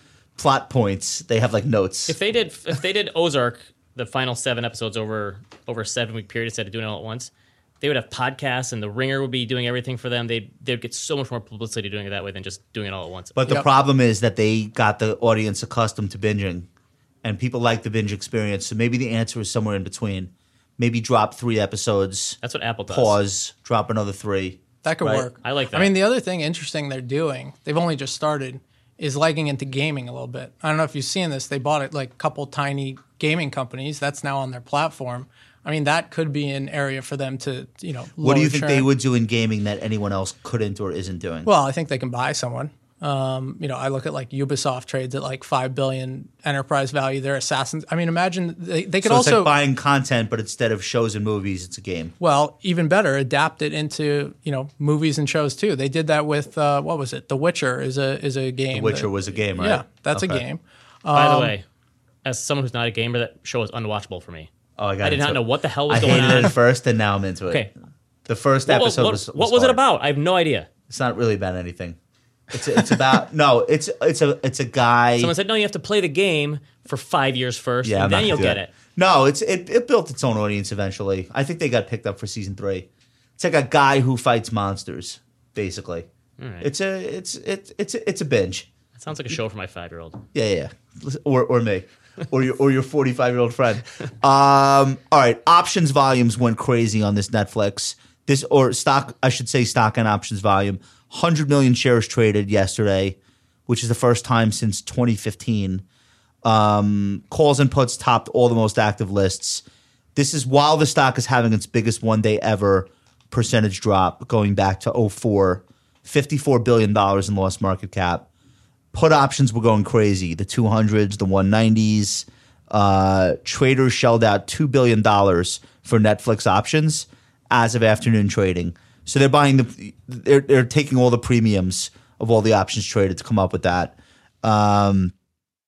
plot points. They have like notes. If they did, if they did Ozark, the final seven episodes over over a seven week period instead of doing it all at once, they would have podcasts, and The Ringer would be doing everything for them. They they'd get so much more publicity doing it that way than just doing it all at once. But the Yep. problem is that they got the audience accustomed to binging, and people like the binge experience. So maybe the answer is somewhere in between. Maybe drop three episodes, that's what Apple does. pause, drop another three. That could Right. work. I like I mean, that. the other thing interesting they're doing, they've only just started, is legging into gaming a little bit. I don't know if you've seen this. They bought it like a couple tiny gaming companies. That's now on their platform. I mean, that could be an area for them to, you know, What lower do you think they churn. would do in gaming that anyone else couldn't or isn't doing? Well, I think they can buy someone. Um, you know, I look at like Ubisoft trades at like five billion enterprise value. They're assassins. I mean, imagine they, they could so it's also like buying content, but instead of shows and movies, it's a game. well, even better, adapt it into you know movies and shows too. They did that with uh, what was it? The Witcher is a is a game. Witcher that- was a game, right? yeah, that's a Okay. game. By Um, the way, as someone who's not a gamer, that show is unwatchable for me. Oh, I, got I did not into know it. what the hell was I going hated on. it at first, and now I'm into it. Okay. The first What- episode what, was. what was it hard. about? I have no idea. It's not really about anything. It's it's about no. It's it's a it's a guy. Someone said, "No, you have to play the game for five years first, Yeah, I'm and not then gonna you'll do get that. it." No, it's it, it built its own audience eventually. I think they got picked up for season three. It's like a guy who fights monsters, basically. right. It's a it's it, it's a, it's a binge. That sounds like a show for my five-year-old. Yeah, yeah, yeah. Listen- Or or me, or your or your forty five year old friend. Um, all right, options volumes went crazy on this Netflix. This or stock, I should say, stock and options volume. Hundred million shares traded yesterday, which is the first time since twenty fifteen. Um, calls and puts topped all the most active lists. This is while the stock is having its biggest one day ever percentage drop going back to 04, $54 billion in lost market cap. Put options were going crazy the 200s, the 190s. Uh, traders shelled out $2 billion for Netflix options as of afternoon trading. So they're buying the, they're, they're taking all the premiums of all the options traded to come up with that. Um,